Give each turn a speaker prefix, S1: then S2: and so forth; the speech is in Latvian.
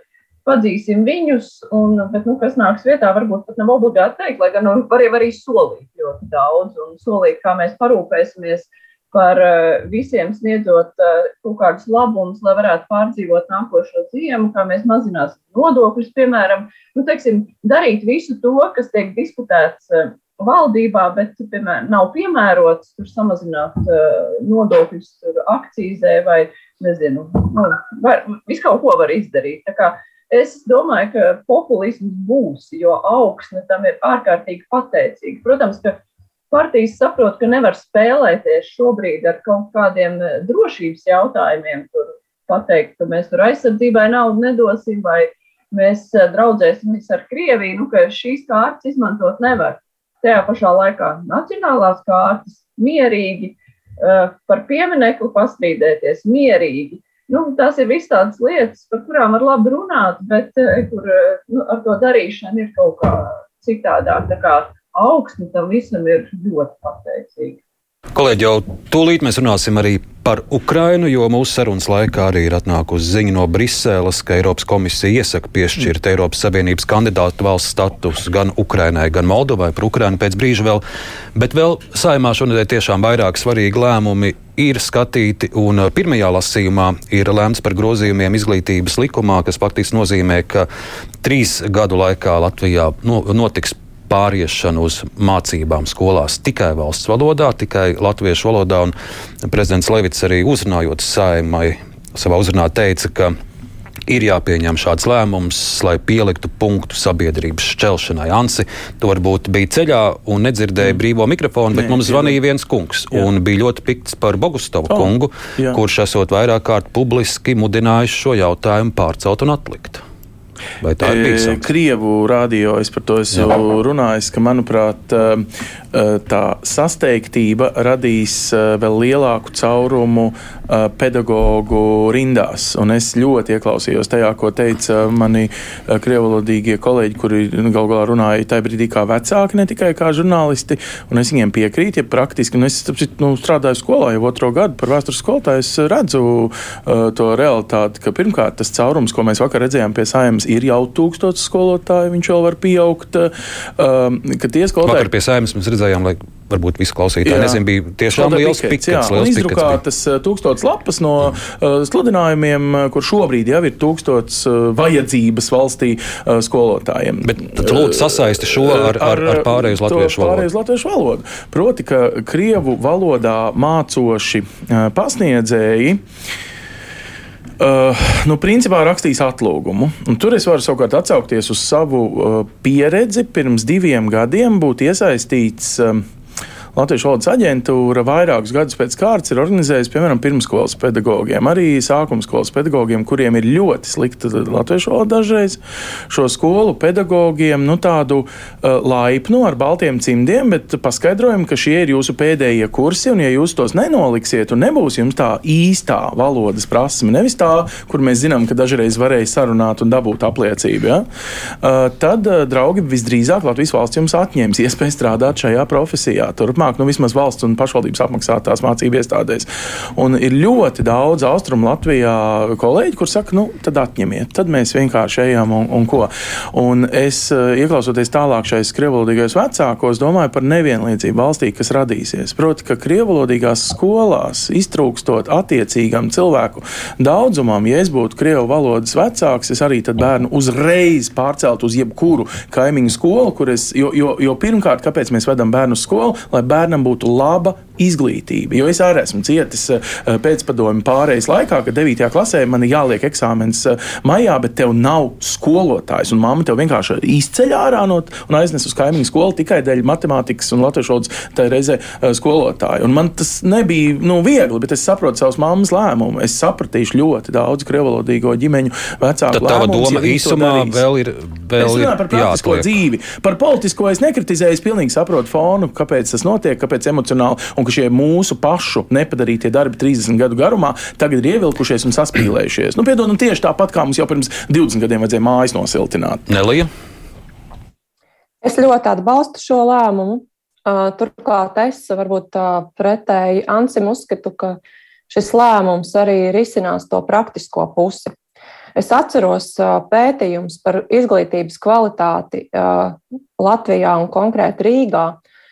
S1: padzīsim viņus, un, bet nu, kas nāks vietā, varbūt pat nav obligāti teikt, lai gan nu, var arī solīt ļoti daudz un solīt, kā mēs parūpēsimies par eh, visiem sniedzot eh, kaut kādus labumus, lai varētu pārdzīvot nākošo ziemu, kā mēs mazināsim nodokļus, piemēram, nu, teiksim, darīt visu to, kas tiek diskutēts eh, valdībā, bet piemēram, nav piemērots tur samazināt nodokļus tur akcīzē vai, nezinu, nu, var, visu kaut ko var izdarīt. Es domāju, ka populisms būs, jo augsne tam ir ārkārtīgi pateicīga. Protams, ka partijas saprot, ka nevar spēlēties šobrīd ar kaut kādiem eh, drošības jautājumiem. Tur pateikt, ka mēs tur aizsardzībai naudu nedosim, vai mēs eh, draudzēsimies ar Krieviju, nu, ka šīs kārtas izmantot nevar. Tajā pašā laikā nacionālās kārtas mierīgi uh, par pieminekli pastrīdēties, mierīgi. Nu, tās ir visas tādas lietas, par kurām var labi runāt, bet kur nu, ar to darīšana ir kaut kā citādāk. Tā kā augsne tam visam ir ļoti pateicīga.
S2: Kolēģi, jau tūlīt mēs runāsim arī par Ukrainu, jo mūsu sarunas laikā arī ir atnākusi ziņa no Briseles, ka Eiropas komisija iesaka piešķirt. Eiropas Savienības kandidātu valsts statusu gan Ukrainai, gan Moldovai. Par Ukrainu pēc brīža vēl. Bet vēl saimā šonadēļ tiešām vairāk svarīgi lēmumi ir skatīti, un pirmajā lasījumā ir lēmts par grozījumiem izglītības likumā, kas faktiski nozīmē, ka trīs gadu laikā Latvijā notiks pāriešanu uz mācībām skolās tikai valsts valodā, tikai latviešu valodā. Un prezidents Levits arī uzrunājot saimai savā uzrunā teica, ka ir jāpieņem šāds lēmums, lai pieliktu punktu sabiedrības šķelšanai. Ansi, tu varbūt biji ceļā un nedzirdēji mm. brīvo mikrofonu, bet Nē, mums zvanīja viens kungs jā. un bija ļoti pikts par Bogustovu oh, kungu, jā. kurš esot vairāk kārt publiski mudinājis šo jautājumu pārcelt un atlikt. Vai tā ir bijusi?
S3: Krievu radio es par to esmu runājis, ka, manuprāt, tā sasteigtība radīs vēl lielāku caurumu pedagoģu rindās. Un es ļoti ieklausījos tajā, ko teica mani krievalodīgie kolēģi, kuri gal galā runāja tajā brīdī kā vecāki, ne tikai kā žurnālisti. Un es viņiem piekrītu, ja praktiski, nu, es nu, strādāju skolā jau otro gadu par vēstures skolotāju, es redzu uh, to realitāti, ka pirmkārt tas caurums, ko mēs vakar redzējām pie saimnes, ir jau tūkstots skolotāju, viņš vēl var pieaugt. Um, ka tie skolotāji.
S2: Vakar pie saimnes mēs redzējām, lai varbūt visi klausītāji jā. nezinu, bija tiešām liels pikets. Jā,
S3: liels izdrukātas tūkstots lapas no uh, sludinājumiem, kur šobrīd jau ir tūkstots uh, vajadzības valstī uh, skolotājiem.
S2: Bet tad lūdzu sasaisti šo ar, ar, ar pārēju uz latviešu valodu.
S3: Pārēju uz latviešu valodu. Proti, ka Krievu valodā mācoši pasniedzēji. Uh, nu, principā rakstīs atlūgumu. Un tur es varu savukārt atsaukties uz savu uh, pieredzi. Pirms diviem gadiem būt iesaistīts uh, Latvijas valodas aģentūra vairākus gadus pēc kārtas ir organizējusi, piemēram, pirmskolas pedagogiem, arī sākuma skolas pedagogiem, kuriem ir ļoti slikta latviešu valoda dažreiz. Šo skolu pedagogiem nu, tādu uh, laipnu ar baltiem cimdiem, bet paskaidrojumu, ka šie ir jūsu pēdējie kursi, un ja jūs tos nenoliksiet, un nebūs jums tā īstā valodas prasme, nevis tā, kur mēs zinām, ka dažreiz varēja sarunāt un dabūt apliecību, ja? uh, tad, uh, draugi, visdrīzāk Latvijas valsts jums atņems iespēju strādāt šajā profesijā. Turp turpmāk, nu, vismaz valsts un pašvaldības apmaksātās mācību iestādēs. Un ir ļoti daudz austrumu Latvijā kolēģi, kur saka, nu, tad atņemiet, tad mēs vienkārši ejam un, un ko. Un es, eh, ieklausoties tālāk šais krievalodīgais vecākos, domāju par nevienlīdzību valstī, kas radīsies. Proti, ka krievalodīgās skolās iztrūkstot attiecīgam cilvēku daudzumam, ja es būtu krievu valodas vecāks, es arī tad bērnu uzreiz pārcelt uz jebkuru kaimiņu skolu, kur es, jo, jo, jo pirmkārt, kāpēc mēs vedam bērnu skolu, lai bērnam būtu laba izglītība. Jo es arī esmu cietis eh, pēcpadomu pārejas laikā, kad 9. klasē man ir jāliek eksāmens eh, maijā, bet tev nav skolotājs. Un mamma tev vienkārši izceļ ārā no un aiznes uz kaimiņu skolu tikai dēļ matemātikas un latviešu valodas tajā reizē eh, skolotāju. Un man tas nebija nu, viegli, bet es saprotu savas mammas lēmumu. Es sapratīšu ļoti daudz krievalodīgo ģimeņu vecāku.
S2: Tad tava lēmumus, doma ja īsumā vēl ir. Vēl
S3: es runāju par praktisko jāatliek. dzīvi. Par politisko es nekritizēju, es pilnīgi saprotu fonu, kāpēc tas notiek, kāpēc emocionāli un ka šie mūsu pašu nepadarītie darbi 30 gadu garumā tagad ir ievilkušies un saspīlējušies. Nu, piedod, nu, tieši tāpat kā mums jau pirms 20 gadiem vajadzēja mājas nosiltināt.
S2: Nelija?
S4: Es ļoti atbalstu šo lēmumu. Turklāt es varbūt pretēji Ansim uzskatu, ka šis lēmums arī risinās to praktisko pusi. Es atceros pētījumus par izglītības kvalitāti Latvijā un konkrēti Rīgā.